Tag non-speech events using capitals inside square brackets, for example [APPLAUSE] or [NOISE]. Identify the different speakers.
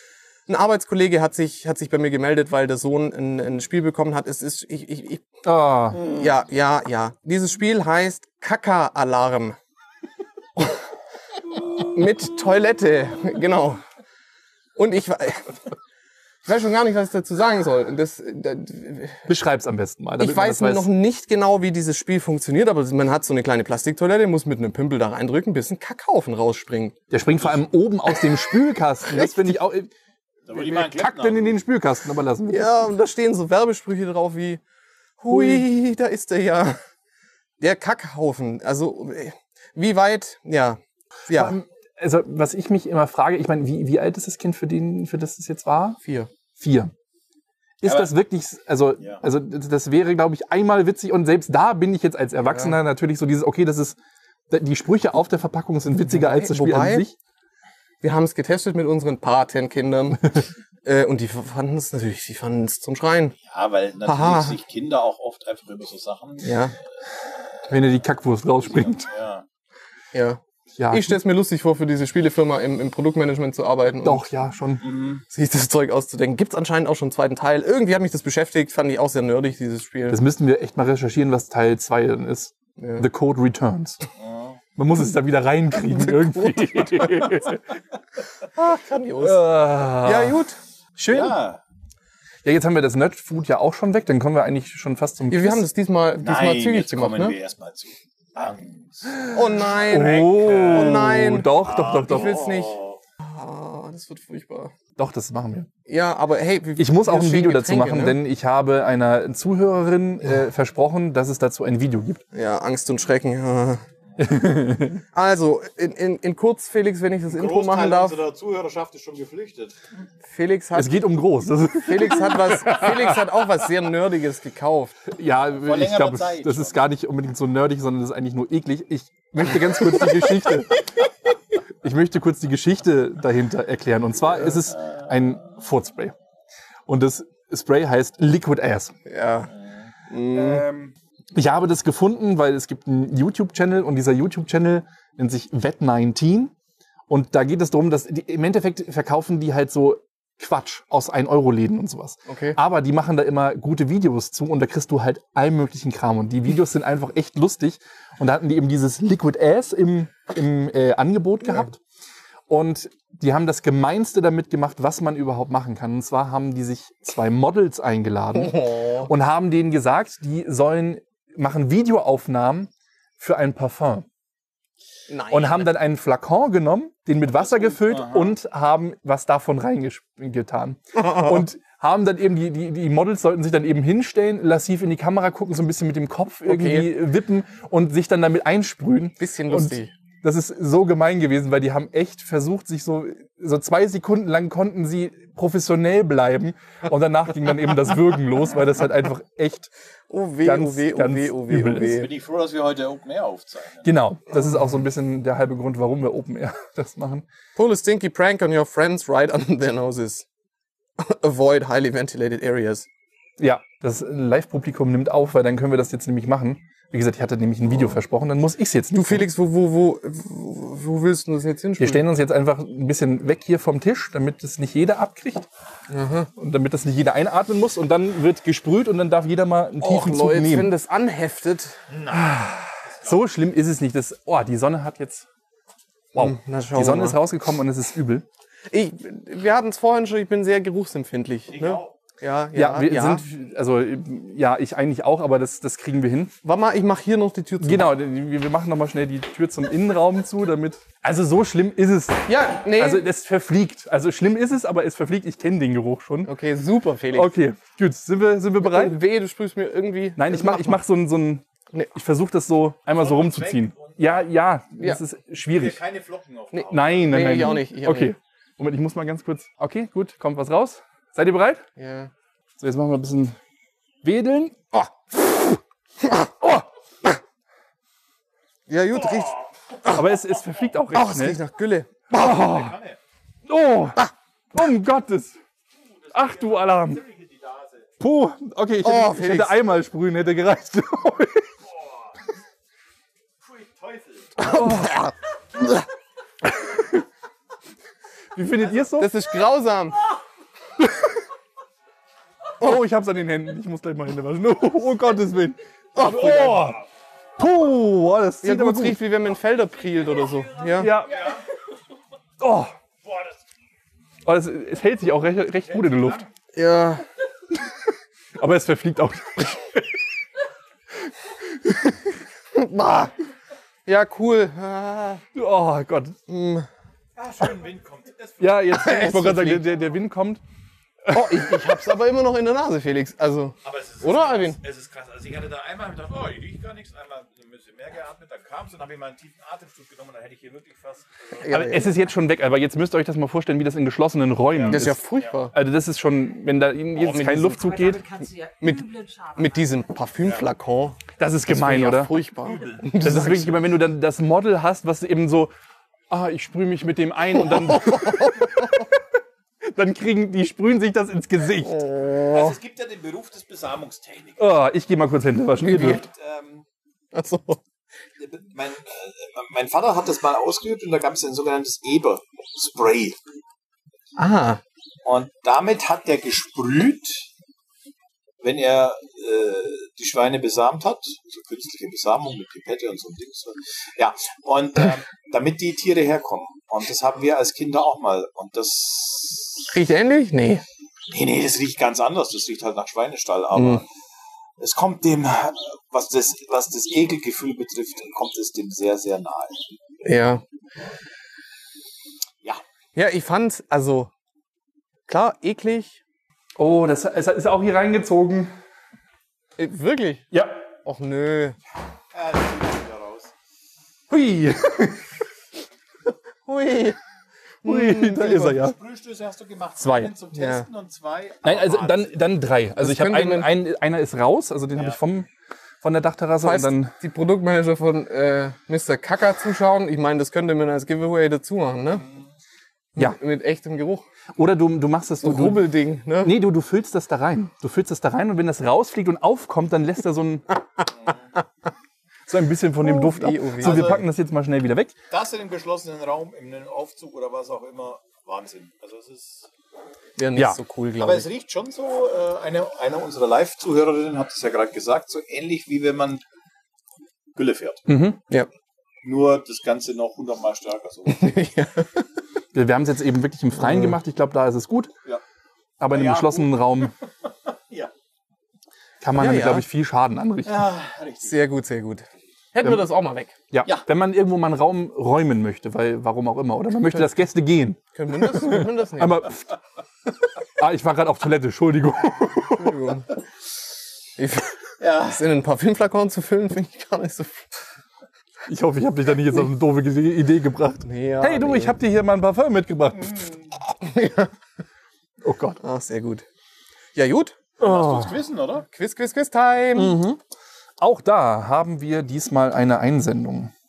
Speaker 1: Ein Arbeitskollege hat sich hat sich bei mir gemeldet, weil der Sohn ein, ein Spiel bekommen hat. Es ist ich, ich, ich
Speaker 2: Ah,
Speaker 1: ja ja ja. Dieses Spiel heißt Kaka Alarm mit Toilette genau. Und ich, wa- ich weiß schon gar nicht, was ich dazu sagen soll. Das, das,
Speaker 2: beschreib's am besten mal. damit
Speaker 1: ich
Speaker 2: man
Speaker 1: weiß,
Speaker 2: das
Speaker 1: noch nicht genau, wie dieses Spiel funktioniert, aber man hat so eine kleine Plastiktoilette, muss mit einem Pimpel da reindrücken, bis ein Kackhaufen rausspringt.
Speaker 2: Der springt vor allem oben aus dem Spülkasten. Das finde ich auch.
Speaker 3: Da würde ich mal
Speaker 2: Wer kackt
Speaker 3: einen Kleppner
Speaker 2: denn in
Speaker 3: haben.
Speaker 2: den Spülkasten? Aber lassen wir.
Speaker 1: Ja, und da stehen so Werbesprüche drauf wie, hui, da ist der ja. Der Kackhaufen. Also, äh, wie weit? Ja. Ja,
Speaker 2: Ähm, Also, was ich mich immer frage, ich meine, wie, wie alt ist das Kind, für, den, für das das jetzt war?
Speaker 1: vier.
Speaker 2: Vier. Ist
Speaker 3: Aber-
Speaker 2: das wirklich, also,
Speaker 3: Ja.
Speaker 2: also das das wäre, glaube ich, einmal witzig und selbst da bin ich jetzt als Erwachsener natürlich so dieses, okay, das ist, die Sprüche auf der Verpackung sind witziger als das Spiel
Speaker 1: Wobei-
Speaker 2: an sich.
Speaker 1: Wir haben es getestet mit
Speaker 2: [LAUGHS]
Speaker 1: unseren Patenkindern. äh, und die fanden es natürlich, die fanden es zum Schreien.
Speaker 3: Ja, weil natürlich
Speaker 1: Haha.
Speaker 3: sich Kinder auch oft einfach über so Sachen.
Speaker 1: Ja,
Speaker 2: Wenn er die Kackwurst rausspringt.
Speaker 3: Ja.
Speaker 1: ja.
Speaker 2: Ja,
Speaker 1: Ich stell's mir lustig vor, für diese Spielefirma im, im Produktmanagement zu arbeiten. und-
Speaker 2: doch, ja, schon.
Speaker 1: sich das Zeug auszudenken. Gibt's anscheinend auch schon einen zweiten Teil. Irgendwie hat mich das beschäftigt, fand ich auch sehr nerdig, dieses Spiel.
Speaker 2: Das müssten wir echt mal recherchieren, was Teil 2 dann ist.
Speaker 1: Ja.
Speaker 2: The Code Returns. Man muss es da wieder
Speaker 1: [LAUGHS]
Speaker 2: reinkriegen irgendwie.
Speaker 1: Ach, grandios.
Speaker 2: ja,
Speaker 1: Ja, gut.
Speaker 2: schön. Ja.
Speaker 3: ja.
Speaker 2: Ah. jetzt haben wir das Nerdfood ja auch schon weg, dann kommen wir eigentlich schon fast zum
Speaker 1: Ja, wir haben das diesmal, diesmal
Speaker 3: Nein,
Speaker 1: zügig
Speaker 3: jetzt
Speaker 1: gemacht,
Speaker 3: kommen wir
Speaker 1: ne?
Speaker 3: erstmal zu. Angst.
Speaker 1: Oh nein.
Speaker 2: Oh,
Speaker 1: Oh nein.
Speaker 2: Doch, doch, doch,
Speaker 1: Ich
Speaker 2: doch.
Speaker 1: will's nicht. Ah, das wird furchtbar.
Speaker 2: Doch, das machen wir.
Speaker 1: Ja, aber hey, wir-
Speaker 2: Ich muss
Speaker 1: wir
Speaker 2: auch ein
Speaker 1: stehen
Speaker 2: Video dazu
Speaker 1: Getränke, ne?
Speaker 2: machen, denn ich habe einer Zuhörerin äh, versprochen, dass es dazu ein Video gibt. [LAUGHS]
Speaker 1: Ja, Angst und Schrecken. ja. Also, in, in, in kurz, Felix, wenn ich das Intro machen darf.
Speaker 3: unserer Zuhörerschaft ist schon geflüchtet.
Speaker 1: Felix hat,
Speaker 2: Es geht um groß. Das,
Speaker 1: Felix hat was, Felix hat auch was sehr Nerdiges gekauft.
Speaker 2: ja, ich
Speaker 3: längerer
Speaker 2: glaube,
Speaker 3: Zeit
Speaker 2: das ist
Speaker 3: schon.
Speaker 2: gar nicht unbedingt so nerdig, sondern das ist eigentlich nur eklig. Ich möchte ganz kurz die
Speaker 3: [LAUGHS]
Speaker 2: Geschichte. Ich möchte kurz die Geschichte dahinter erklären. Und zwar ist es ein Furzspray. Und das Spray heißt Liquid Ass.
Speaker 1: Ja.
Speaker 3: Ähm.
Speaker 2: Ich habe das gefunden, weil es gibt einen YouTube-Channel und dieser YouTube-Channel nennt sich Vet19. Und da geht es darum, dass die, im Endeffekt verkaufen die halt so Quatsch aus 1-Euro-Läden und sowas.
Speaker 1: Okay.
Speaker 2: Aber die machen da immer gute Videos zu und da kriegst du halt allen möglichen Kram. Und die Videos sind einfach echt lustig. Und da hatten die eben dieses Liquid Ass im, im äh, Angebot gehabt. Und die haben das Gemeinste damit gemacht, was man überhaupt machen kann. Und zwar haben die sich zwei Models eingeladen
Speaker 1: [LAUGHS]
Speaker 2: und haben denen gesagt, die sollen machen Videoaufnahmen für ein Parfum.
Speaker 1: Nein.
Speaker 2: Und haben dann einen Flakon genommen, den mit Wasser gefüllt und haben was davon reingetan. und haben dann eben, die, die, die Models sollten sich dann eben hinstellen, lassiv in die Kamera gucken, so ein bisschen mit dem Kopf irgendwie wippen und sich dann damit einsprühen.
Speaker 1: bisschen
Speaker 2: Und
Speaker 1: lustig.
Speaker 2: das ist so gemein gewesen, weil die haben echt versucht, sich so, so zwei Sekunden lang konnten sie professionell bleiben und danach ging dann eben das Würgen los, weil das halt einfach echt,
Speaker 1: oh weh,
Speaker 2: ganz,
Speaker 1: oh weh, oh
Speaker 2: ganz
Speaker 1: weh, oh weh,
Speaker 2: übel
Speaker 1: oh
Speaker 2: ist.
Speaker 1: weh.
Speaker 3: Bin ich froh, dass wir heute Open Air aufzeichnen.
Speaker 2: genau, das ist auch so ein bisschen der halbe Grund, warum wir Open Air [LAUGHS] das machen.
Speaker 1: Pull a stinky prank on your friends right under their noses. [LAUGHS] Avoid highly ventilated areas.
Speaker 2: Ja, das Live-Publikum nimmt auf, weil dann können wir das jetzt nämlich machen. Wie gesagt, ich hatte nämlich ein Video versprochen, dann muss ich es jetzt
Speaker 1: Oh. Du
Speaker 2: nicht.
Speaker 1: Felix, wo, wo, wo, wo willst du das jetzt
Speaker 2: Wir
Speaker 1: hinspielen?
Speaker 2: stellen uns jetzt einfach ein bisschen weg hier vom Tisch, damit das nicht jeder abkriegt und damit das nicht jeder einatmen muss und dann wird gesprüht und dann darf jeder mal einen
Speaker 1: Och,
Speaker 2: tiefen Zug
Speaker 1: Leute,
Speaker 2: nehmen.
Speaker 1: wenn das anheftet.
Speaker 2: So schlimm ist es nicht. Das, oh, die Sonne hat jetzt. Wow.
Speaker 1: Hm, Na, schauen
Speaker 2: Die Sonne
Speaker 1: wir
Speaker 2: ist
Speaker 1: mal.
Speaker 2: rausgekommen und es ist übel.
Speaker 1: Ich, wir hatten es vorhin schon, ich bin sehr geruchsempfindlich. ne?
Speaker 3: auch.
Speaker 1: Ja,
Speaker 2: Ja,
Speaker 1: ja, ja.
Speaker 2: wir sind, also ja, ich eigentlich auch, aber das, das kriegen wir hin.
Speaker 1: Warte mal, ich mache hier noch die Tür zu.
Speaker 2: Genau, wir wir machen nochmal schnell die Tür zum Innenraum zu, damit. Also so schlimm ist es.
Speaker 1: Ja, nee.
Speaker 2: Also es verfliegt. Also schlimm ist es, aber es verfliegt. Ich kenne den Geruch schon.
Speaker 1: okay, super, Felix.
Speaker 2: Okay, gut. Sind wir, sind wir bereit?
Speaker 1: Oh, Weh, du sprühst mir irgendwie.
Speaker 2: Nein, ich mach, ich mach so ein, so ein
Speaker 1: Nee.
Speaker 2: ich versuche das so einmal so rumzuziehen. Ja, ja,
Speaker 1: Ja.
Speaker 2: das ist schwierig.
Speaker 3: Keine Flocken auf
Speaker 1: Nee.
Speaker 2: Nein, nein,
Speaker 1: Nee,
Speaker 2: nein.
Speaker 1: ich auch nicht, ich auch
Speaker 2: okay.
Speaker 1: nicht.
Speaker 2: Moment, ich muss mal ganz kurz. Okay, gut, kommt was raus. Seid ihr bereit?
Speaker 1: Ja.
Speaker 2: So, jetzt machen wir ein bisschen wedeln.
Speaker 1: ja, gut, riecht.
Speaker 2: Aber es, es verfliegt auch recht
Speaker 1: Ach, es Ah.
Speaker 2: schnell.
Speaker 1: riecht nach Gülle.
Speaker 2: Oh, um Gottes. Ach du Alarm. Puh, okay, ich
Speaker 1: Oh,
Speaker 2: hätte, ich
Speaker 1: Felix.
Speaker 2: hätte einmal sprühen, hätte gereicht. [LAUGHS] glaub ich. Wie findet ihr es so?
Speaker 1: Das ist grausam.
Speaker 2: Ah, Oh, ich hab's an den Händen. Ich muss gleich mal Hände waschen. Oh, oh Gottes Willen. Oh, oh. Puh, oh, das zieht
Speaker 1: Ja,
Speaker 2: aber
Speaker 1: gut, es
Speaker 2: gut.
Speaker 1: riecht wie wenn man Felder prielt oder so. Ja.
Speaker 2: Ja. Oh. Oh, das, es hält sich auch recht, recht gut in der Luft.
Speaker 1: ja.
Speaker 2: Aber es verfliegt auch. [LAUGHS]
Speaker 1: Bah. Ja, cool. Ah.
Speaker 2: Oh Gott.
Speaker 3: schön, Wind kommt. Das
Speaker 2: Ja,
Speaker 1: [LAUGHS]
Speaker 2: jetzt, ich wollte gerade sagen,
Speaker 1: verfliegt.
Speaker 2: der, der Wind kommt.
Speaker 1: Oh, ich, ich hab's aber immer noch in der Nase, Felix. Also.
Speaker 3: Aber es ist
Speaker 1: Oder,
Speaker 3: krass.
Speaker 1: Alvin?
Speaker 3: Es ist krass. Also ich hatte da einmal gedacht, oh, ich rieche gar nichts. Einmal ein bisschen mehr geatmet, dann kam es und habe ich mal einen tiefen Atemzug genommen. Dann hätte ich hier wirklich fast...
Speaker 1: Ja,
Speaker 2: aber
Speaker 1: ja.
Speaker 2: es ist jetzt schon weg, aber jetzt müsst ihr euch das mal vorstellen, wie das in geschlossenen Räumen
Speaker 1: Das ist
Speaker 2: ist.
Speaker 1: ja furchtbar.
Speaker 2: also das ist schon, wenn da ihnen jetzt
Speaker 1: mit
Speaker 2: kein
Speaker 1: diesem-
Speaker 2: Luftzug geht,
Speaker 4: Damit kannst du ja
Speaker 1: Mit-
Speaker 4: üblen Schaden
Speaker 1: Mit diesem Parfümflakon.
Speaker 2: das ist gemein,
Speaker 1: ja
Speaker 2: oder?
Speaker 1: Furchtbar.
Speaker 2: Das ist wirklich gemein, wenn du dann das Model hast, was eben so, ah, ich sprühe mich mit dem ein und [LAUGHS] dann... dann kriegen, die sprühen sich das ins Gesicht.
Speaker 3: Also es gibt ja den Beruf des Besamungstechnikers.
Speaker 2: Oh, ich gehe mal kurz Hände waschen. Ihr dürft.
Speaker 3: Ähm,
Speaker 1: Also.
Speaker 3: mein, äh, mein Vater hat das mal ausgeübt und da gab es ein sogenanntes Eber-Spray.
Speaker 1: Ah.
Speaker 3: Und damit hat er gesprüht, wenn er äh, die Schweine besamt hat, also künstliche Besamung mit Pipette und so ein Ding. So. Ja, und ähm, damit die Tiere herkommen. Und das haben wir als Kinder auch mal. Und das.
Speaker 1: Riecht ähnlich? Nee.
Speaker 3: Nee, nee, das riecht ganz anders. Das riecht halt nach Schweinestall, aber.
Speaker 2: Mhm.
Speaker 3: Es kommt dem, was das, was das Ekelgefühl betrifft, kommt es dem sehr, sehr nahe.
Speaker 1: Ja.
Speaker 3: Ja.
Speaker 1: Ja, ich fand's, also. Klar, eklig.
Speaker 2: Oh, das es ist auch hier reingezogen.
Speaker 1: Äh, Wirklich?
Speaker 2: Ja.
Speaker 1: Och nö.
Speaker 3: Äh, Ja, das sieht wieder raus.
Speaker 2: Hui!
Speaker 1: [LAUGHS] Hui.
Speaker 2: Hui, da ist er ja.
Speaker 3: Sprühstöße hast du gemacht.
Speaker 1: Zwei.
Speaker 3: Einen zum Testen und zwei.
Speaker 2: Nein, also
Speaker 3: Ah,
Speaker 2: dann, dann drei. Also ich habe
Speaker 1: könnte
Speaker 2: einen,
Speaker 1: man-
Speaker 2: einen, einer ist raus, also den habe
Speaker 3: Ja.
Speaker 2: ich vom, von der Dachterrasse
Speaker 1: Falls
Speaker 2: und dann.
Speaker 1: die Produktmanager von äh, Mr. Kaka zuschauen, ich meine, das könnte man als Giveaway dazu machen, ne?
Speaker 2: Ja.
Speaker 1: Mit echtem Geruch.
Speaker 2: Oder du, du machst das, du, du,
Speaker 1: Rubbelding, ne?
Speaker 2: nee, du, du füllst das da rein. Du füllst das da rein und wenn das rausfliegt und aufkommt, dann lässt er so ein, [LAUGHS] so ein bisschen von dem Duft ab.
Speaker 1: weh, oh weh.
Speaker 2: So, wir
Speaker 3: Also-
Speaker 2: packen das jetzt mal schnell wieder weg.
Speaker 3: Das in einem geschlossenen Raum, in einem Aufzug oder was auch immer, Wahnsinn. Also es ist.
Speaker 1: Wäre nicht
Speaker 2: Ja.
Speaker 1: so cool,
Speaker 3: Aber
Speaker 1: glaube
Speaker 3: es
Speaker 1: ich.
Speaker 3: riecht schon so, äh, eine, eine unserer Live-Zuhörerinnen hat es ja gerade gesagt, so ähnlich wie wenn man Gülle fährt.
Speaker 1: Ja. [LAUGHS]
Speaker 3: Nur das Ganze noch hundertmal stärker. So.
Speaker 1: ja.
Speaker 2: Wir haben es jetzt eben wirklich im Freien gemacht. Ich glaube, da ist es gut.
Speaker 3: Ja.
Speaker 2: Aber in einem
Speaker 3: Ja,
Speaker 2: geschlossenen Raum
Speaker 3: [LAUGHS] Ja.
Speaker 2: kann man
Speaker 1: Ja,
Speaker 2: damit,
Speaker 1: ja.
Speaker 2: glaube ich, viel Schaden anrichten. Ja.
Speaker 3: Ah, richtig.
Speaker 1: Sehr gut, sehr gut. Ähm, Hätten wir das auch mal weg.
Speaker 3: Ja.
Speaker 2: Wenn man irgendwo mal einen Raum räumen möchte, weil warum auch immer. Oder man möchte, dass Gäste gehen.
Speaker 1: Können wir das, können wir das
Speaker 2: [LAUGHS]
Speaker 1: nicht?
Speaker 2: Einmal. pft. ah, ich war gerade auf Toilette, Entschuldigung.
Speaker 1: Entschuldigung. Ich, [LAUGHS]
Speaker 3: Ja.
Speaker 1: das in ein Parfümflakon zu füllen, finde ich gar nicht so...
Speaker 2: Ich hoffe, ich habe dich da nicht jetzt auf eine doofe Ge- Idee gebracht.
Speaker 1: Nee, [LAUGHS] ja,
Speaker 2: hey du,
Speaker 1: nee.
Speaker 2: ich habe dir hier mal ein Parfum mitgebracht. Oh Gott.
Speaker 1: Ach, sehr gut. Ja, gut.
Speaker 2: Oh.
Speaker 3: Das wissen, oder?
Speaker 1: Quiz, Quiz, Quiz-Time.
Speaker 2: Mhm. Auch da haben wir diesmal eine Einsendung.